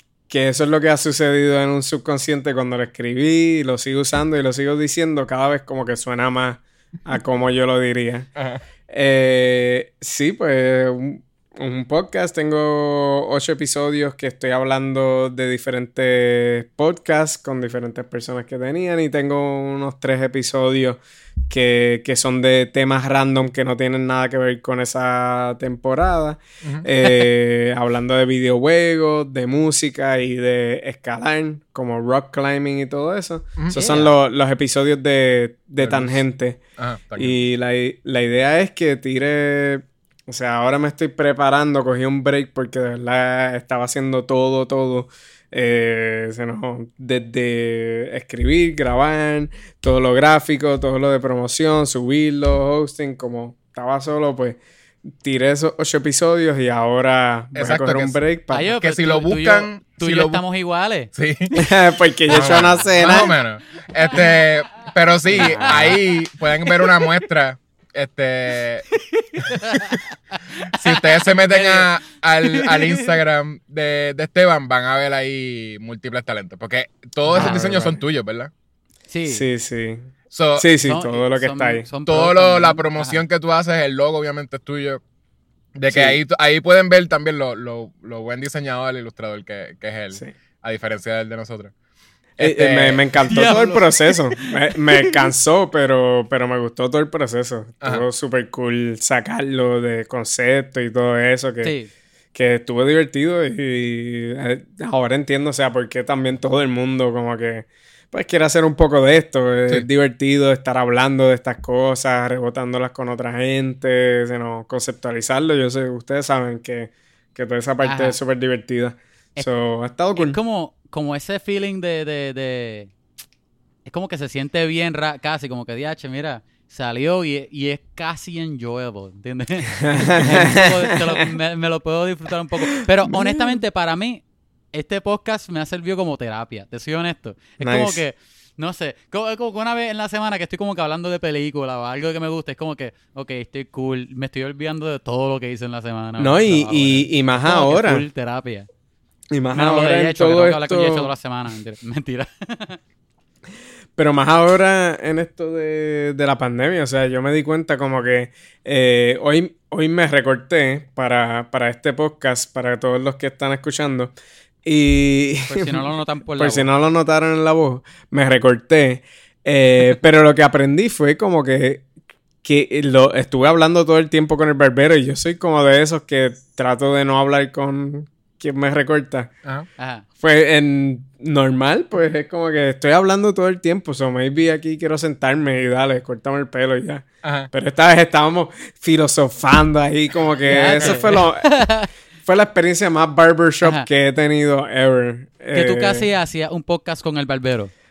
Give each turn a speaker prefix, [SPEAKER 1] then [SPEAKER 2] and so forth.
[SPEAKER 1] que eso es lo que ha sucedido en un subconsciente cuando lo escribí y lo sigo usando y lo sigo diciendo cada vez como que suena más a como yo lo diría.
[SPEAKER 2] Ajá.
[SPEAKER 1] Eh, sí, pues un podcast. Tengo ocho episodios que estoy hablando de diferentes podcasts con diferentes personas que tenían y tengo unos tres episodios que, que son de temas random que no tienen nada que ver con esa temporada. Eh, hablando de videojuegos, de música y de escalar, como rock climbing y todo eso. Esos son los, los episodios de, de tangente.
[SPEAKER 2] Bien.
[SPEAKER 1] Y la, la idea es que tire. O sea, ahora me estoy preparando, cogí un break porque de verdad estaba haciendo todo, todo. Eh, se nos- desde escribir, grabar, todo lo gráfico, todo lo de promoción, subirlo, hosting, como estaba solo, pues tiré esos ocho episodios y ahora voy
[SPEAKER 2] Exacto,
[SPEAKER 1] a coger un break para...
[SPEAKER 3] Ay, yo,
[SPEAKER 2] que si
[SPEAKER 3] tú-
[SPEAKER 2] lo
[SPEAKER 3] tú y
[SPEAKER 2] buscan,
[SPEAKER 3] yo- Tú
[SPEAKER 2] si
[SPEAKER 3] y
[SPEAKER 2] lo
[SPEAKER 3] yo
[SPEAKER 2] bu-
[SPEAKER 3] estamos iguales.
[SPEAKER 2] Sí.
[SPEAKER 1] porque yo he hecho una
[SPEAKER 2] Más o
[SPEAKER 1] cena.
[SPEAKER 2] menos. Este, pero sí, ahí pueden ver una muestra. Este. si ustedes se meten a- al, al Instagram de, de Esteban, van a ver ahí múltiples talentos. Porque todos esos
[SPEAKER 1] Ah,
[SPEAKER 2] diseños son tuyos, ¿verdad?
[SPEAKER 3] Sí.
[SPEAKER 1] Sí, sí.
[SPEAKER 2] So,
[SPEAKER 1] Sí, sí,
[SPEAKER 3] Son-
[SPEAKER 1] todo lo que
[SPEAKER 3] son-
[SPEAKER 1] está ahí.
[SPEAKER 3] son
[SPEAKER 2] todo lo- la
[SPEAKER 3] Ajá.
[SPEAKER 2] promoción que tú haces, el logo obviamente es tuyo. De que
[SPEAKER 1] Sí.
[SPEAKER 2] ahí, ahí pueden ver también lo, lo, lo buen diseñador, ilustrador que, que es él.
[SPEAKER 1] sí.
[SPEAKER 2] a diferencia del de nosotros.
[SPEAKER 1] Eh,
[SPEAKER 2] Este,
[SPEAKER 1] eh, me, me encantó todo el proceso. Me, me cansó, pero, pero me gustó todo el proceso. Estuvo súper cool sacarlo de concepto y todo eso. Que,
[SPEAKER 3] Sí.
[SPEAKER 1] que estuvo divertido y eh, ahora entiendo, o sea, por qué también todo el mundo como que pues quiere hacer un poco de esto. Es
[SPEAKER 2] Sí.
[SPEAKER 1] divertido estar hablando de estas cosas, rebotándolas con otra gente, sino conceptualizarlo. Yo sé, ustedes saben que, que toda esa parte
[SPEAKER 3] Ajá.
[SPEAKER 1] es súper divertida.
[SPEAKER 3] Es-
[SPEAKER 1] So, ha estado cool.
[SPEAKER 3] Es como, como ese feeling de, de, de- Es como que se siente bien ra- casi, como que DH, mira, salió y, y es casi enjoyable, ¿entiendes? Lo- me, me lo puedo disfrutar un poco. Pero honestamente, para mí, este podcast me ha servido como terapia, te soy honesto. Es como que, no sé, como, como que una vez en la semana que estoy como que hablando de película o algo que me gusta, es como que, ok, estoy cool, me estoy olvidando de todo lo que hice en la semana.
[SPEAKER 1] No, y, y, y más.
[SPEAKER 3] Como
[SPEAKER 1] ahora.
[SPEAKER 3] full terapia.
[SPEAKER 1] Y más
[SPEAKER 3] Menos lo
[SPEAKER 1] ahora
[SPEAKER 3] de
[SPEAKER 1] en
[SPEAKER 3] Yecho, que
[SPEAKER 1] todo
[SPEAKER 3] tengo que hablar con
[SPEAKER 1] esto.
[SPEAKER 3] toda la semana. Mentira.
[SPEAKER 1] Pero más ahora en esto de, de la pandemia, o sea, yo me di cuenta como que eh, hoy, hoy me recorté para, para este podcast, para todos los que están escuchando. Y
[SPEAKER 3] Por si no lo notan por la
[SPEAKER 1] por si
[SPEAKER 3] voz.
[SPEAKER 1] no lo notaron en la voz, me recorté. Eh, pero lo que aprendí fue como que, que lo estuve hablando todo el tiempo con el barbero y yo soy como de esos que trato de no hablar con quien me recorta.
[SPEAKER 2] Ajá.
[SPEAKER 3] Ajá.
[SPEAKER 1] Pues en normal, pues es como que estoy hablando todo el tiempo. So maybe aquí quiero sentarme y dale, cortame el pelo y ya.
[SPEAKER 2] Ajá.
[SPEAKER 1] Pero esta vez estábamos filosofando ahí, como que eso fue lo. Fue la experiencia más barbershop
[SPEAKER 3] Ajá.
[SPEAKER 1] que he tenido ever.
[SPEAKER 3] Que tú
[SPEAKER 1] Eh,
[SPEAKER 3] casi hacías un podcast con el barbero.